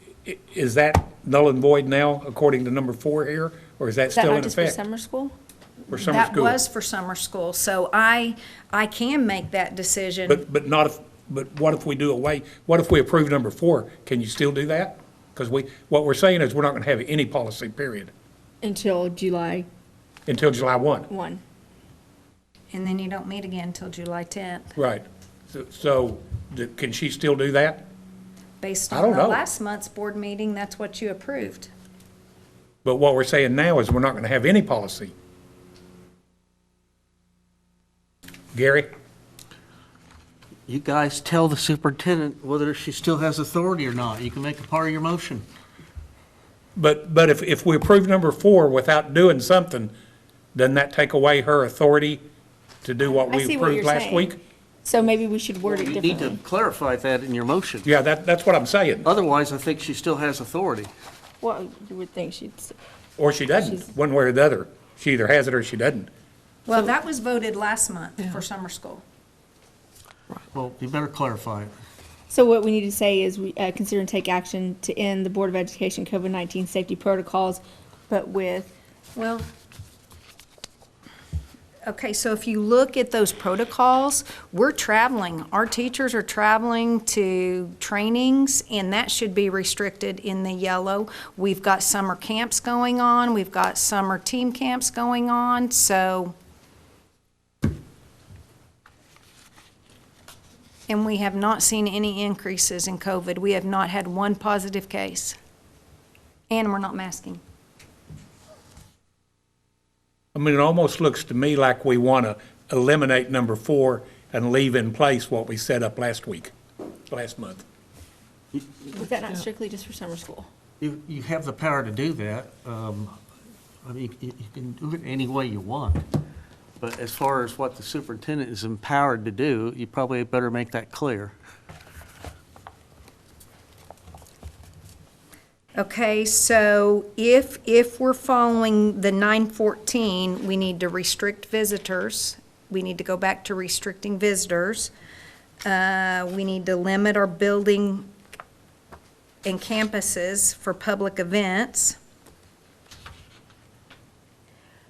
i- is that null and void now, according to number four here? Or is that Is that still not in just for effect summer school? for summer That school? was for summer school, so I, I can make that decision. But, but not if, but what if we do away, what if we approve number four? Can you still do that? Because we, what we're saying is, we're not going to have any policy period Until July until July 1. one. And then you don't meet again until July 10th, Right. So- So, th- can she still do that? based I don't on the know. last month's board meeting, that's what you approved. But what we're saying now is we're not going to have any policy. Gary? You guys tell the superintendent whether she still has authority or not. You can make it part of your motion. But, but if, if we approve number four without doing something, doesn't that take away her authority to do what I we see what you're approved last saying. week? So maybe we should word it You need to differently. clarify that in your motion. Yeah, that, that's what I'm saying. Otherwise, I think she still has authority. Well, you would think she'd, s- Or she doesn't, one way or the other. She either has it or she doesn't. Well, that was voted last month for summer school. Well, you better clarify it. so what we need to say is we, uh, consider and take action to end the Board of Education COVID-19 safety protocols, but with, Well, okay, so if you look at those protocols, we're traveling. Our teachers are traveling to trainings, and that should be restricted in the yellow. We've got summer camps going on, we've got summer team camps going on, so. And we have not seen any increases in COVID. We have not had one positive case. And we're not masking. I mean, it almost looks to me like we want to eliminate number four and leave in place what we set up last week, last month. is that not strictly just for summer school? You, you have the power to do that. Um, I mean, you you can do it any way you want. But as far as what the superintendent is empowered to do, you probably better make that clear. Okay, so if, if we're following the nine fourteen, we need to restrict visitors. We need to go back to restricting visitors. Uh, we need to limit our building and campuses for public events.